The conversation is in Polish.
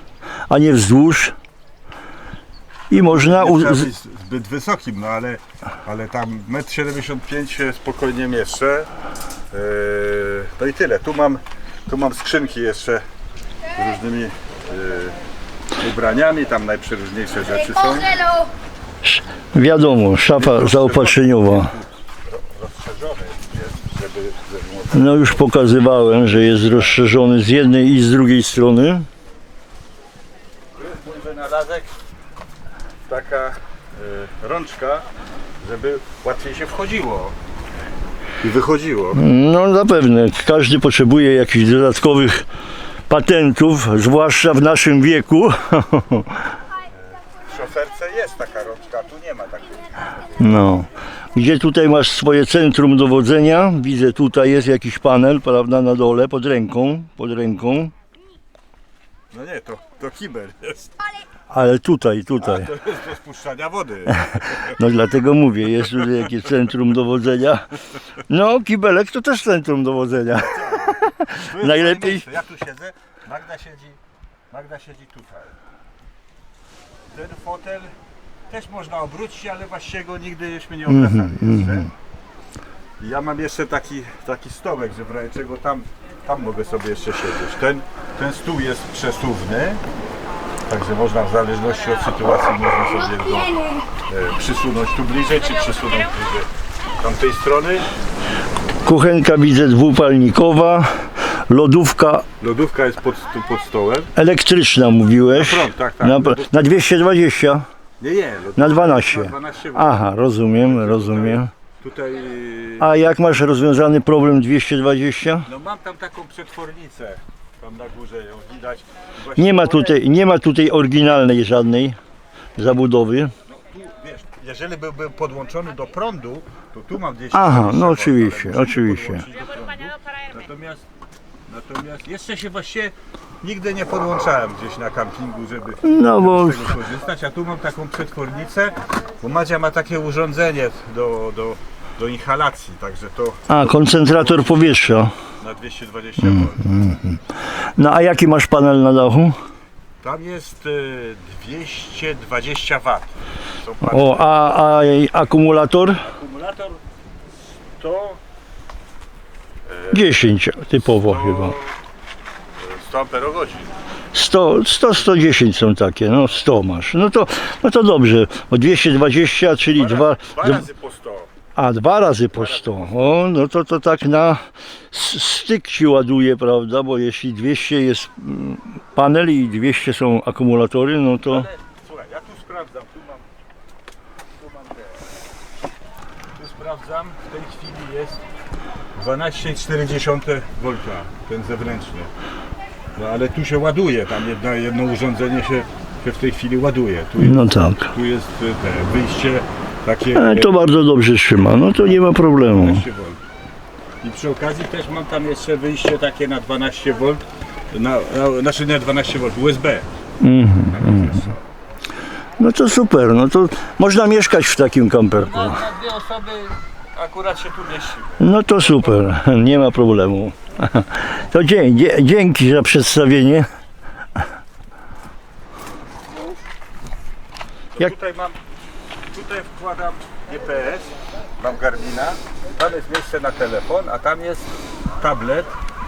a nie wzdłuż. I można. Nie trzeba być zbyt wysokim, no ale, ale tam 1,75 m się spokojnie mieszczę. Yy, no i tyle. Tu mam, tu mam skrzynki jeszcze z różnymi yy, ubraniami, tam najprzeróżniejsze rzeczy są. Wiadomo, szafa zaopatrzeniowa. Rozszerzony jest, żeby, żeby No już pokazywałem, że jest rozszerzony z jednej i z drugiej strony. Tu jest mój wynalazek, taka y, rączka, żeby łatwiej się wchodziło i wychodziło. No zapewne, każdy potrzebuje jakichś dodatkowych patentów, zwłaszcza w naszym wieku. W szoferce jest taka rączka, tu nie ma takiej. No. Gdzie tutaj masz swoje centrum dowodzenia? Widzę tutaj jest jakiś panel, prawda, na dole, pod ręką, pod ręką. No nie, to, to kibel jest. Ale tutaj, A tutaj. to jest do spuszczania wody. No dlatego mówię, jest tutaj jakieś centrum dowodzenia. No, kibelek to też centrum dowodzenia. Tu jest Najlepiej- moje miejsce. Ja tu siedzę, Magda siedzi, Magda siedzi tutaj. Ten fotel też można obrócić, ale właściwie go nigdy żeśmy nie obracali jeszcze. I Ja mam jeszcze taki, taki stołek, że w razie czego tam, tam mogę sobie jeszcze siedzieć. Ten, ten stół jest przesuwny, także można w zależności od sytuacji można sobie go e, przysunąć tu bliżej, czy przysunąć bliżej tamtej strony. Kuchenka widzę dwupalnikowa, lodówka Lodówka jest pod, tu pod stołem. elektryczna mówiłeś. Na prąd, tak, tak. Na, na 220, Nie, nie. lodówka na 12. Na 12 V. Aha, rozumiem, rozumiem. Tutaj yy, A jak masz rozwiązany problem 220? no mam tam taką przetwornicę. Tam na górze ją widać. Nie ma tutaj, nie ma tutaj oryginalnej żadnej zabudowy. No, tu, wiesz, jeżeli by był podłączony do prądu, to tu mam 200 Aha, no oczywiście, oczywiście. podłączyć do prądu. Natomiast, natomiast jeszcze się właściwie nigdy nie podłączałem gdzieś na kampingu, żeby No bo z tego korzystać, a tu mam taką przetwornicę, bo Madzia ma takie urządzenie do, do, do inhalacji, także to a koncentrator powietrza. Na 220 V. No a jaki masz panel na dachu? Tam jest y, 220 W. Są panele. O, a, a akumulator? Akumulator 100, 10 typowo 100, chyba. 100 amperogodzin. 100, 100, 110 są takie, no 100 masz. No to, no to dobrze, bo 220, czyli dwa, Dwa dwa razy po 100. a dwa razy po 100. O, no to to tak na styk ci ładuje, prawda, bo jeśli 200 jest mm, panel i 200 są akumulatory, no to Ale słuchaj, ja tu sprawdzam, tu mam, tu mam te. Tu sprawdzam, w tej chwili jest 12,4 V, ten zewnętrzny. No ale tu się ładuje, tam jedno, jedno urządzenie się, się w tej chwili ładuje. Tu jest, no tak. tu jest y, te wyjście takie E, to bardzo dobrze trzyma, no to nie ma problemu. 12 V. I przy okazji też mam tam jeszcze wyjście takie na 12 V, na, na, znaczy nie 12 V, USB. No to super, no to można mieszkać w takim kamperku. Na, na dwie osoby akurat się tu mieści. No to super, nie ma problemu. To dzie- dzie- dzięki za przedstawienie. Jak- Tutaj mam, tutaj wkładam GPS, mam Garmina, tam jest miejsce na telefon, a tam jest tablet